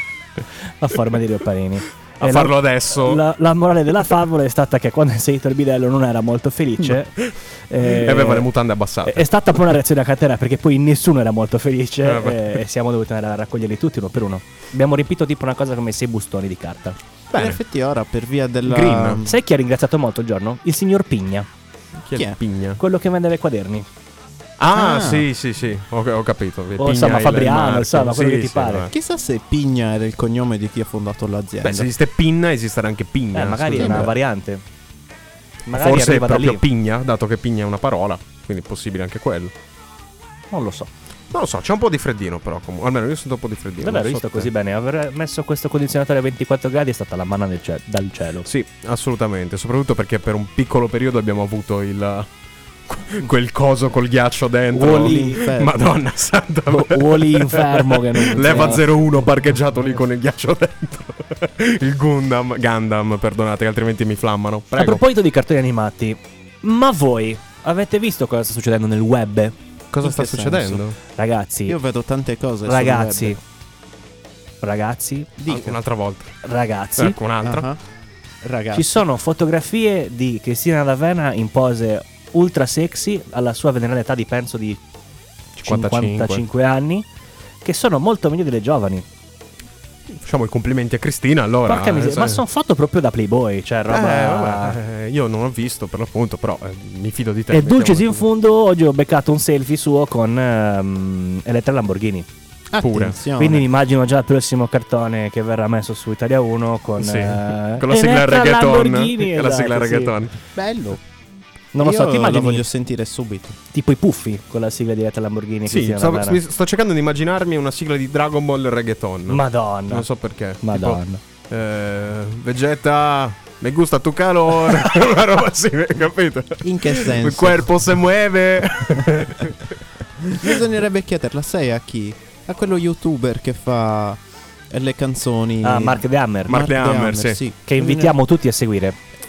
a forma di leoparini. A E la- farlo adesso. La, la morale della favola è stata che quando è salito il bidello non era molto felice. Eh, E aveva le mutande abbassate. È stata poi una reazione a catena perché poi nessuno era molto felice Eh, beh. eh, e siamo dovuti andare a raccoglierli tutti uno per uno. Abbiamo riempito tipo una cosa come sei bustoni di carta. In effetti ora per via della... Green. Sai chi ha ringraziato molto il giorno? Il signor Pigna, Chi è? Chi è? Pigna? quello che vendeva i quaderni. Ah, Ah. sì, sì, sì. Ho, ho capito. Pigna Oh, insomma, il Fabriano, marchio. insomma, quello Sì, che ti sì, pare. vabbè. Chissà se Pigna era il cognome di chi ha fondato l'azienda. Beh, se esiste Pinna, esisterà anche Pigna. Eh, magari è scusami. una variante. Magari Forse è arriva da proprio lì. Pigna, dato che Pigna è una parola. Quindi è possibile anche quello. non lo so. Non lo so, c'è un po' di freddino, però. comunque. Almeno io sento un po' di freddino. Davvero, non so visto te. così bene. Aver messo questo condizionatore a 24 gradi è stata la manna del ce- dal cielo. Sì, assolutamente. Soprattutto perché per un piccolo periodo abbiamo avuto il. Quel coso col ghiaccio dentro. Wall-E infermo. Madonna santa. Wo- Wall-E infermo che non Leva funziona. 01 parcheggiato lì con il ghiaccio dentro. Il Gundam. Gundam, perdonate, altrimenti mi flammano. A Prego. proposito di cartoni animati, ma voi avete visto cosa sta succedendo nel web? Cosa In sta che succedendo? Ragazzi, Io vedo tante cose. sul ragazzi, web. ragazzi, Dico. Un'altra volta. ragazzi, Ecco, un'altra. Ah, Ragazzi. ci sono fotografie di Cristina D'Avena in pose ultra sexy alla sua veneranda età di penso di 55. 55 anni, che sono molto meglio delle giovani. Facciamo i complimenti a Cristina allora. ah. Porca miseria, Eh, ma sai. sono foto proprio da Playboy, cioè Eh, roba... vabbè, eh, io non ho visto per l'appunto, però eh, mi fido di te. E Dulcis mettiamola in fondo oggi ho beccato un selfie suo con ehm, Elettra Lamborghini. pure. Attenzione. Quindi mi immagino già il prossimo cartone che verrà messo su Italia 1 con, Sì, eh, con la sigla Elettra reggaeton. Lamborghini, Con la sigla esatto, sì. reggaeton. Bello. Non lo so, Io ti immagini la voglio sentire subito. tipo i puffi con la sigla di Elettra Lamborghini? e Sì, Cristina sto, D'Avena? mi- sto cercando di immaginarmi una sigla di Dragon Ball reggaeton. Madonna. Non so perché. Madonna. Tipo, eh, Vegeta, me gusta tu calor. una roba sì, capito? In che senso? Il corpo se muove. Bisognerebbe chiederla, sai a chi? A quello youtuber che fa le canzoni. Ah, Mark De Hammer, Mark De Hammer, sì. che invitiamo tutti a seguire.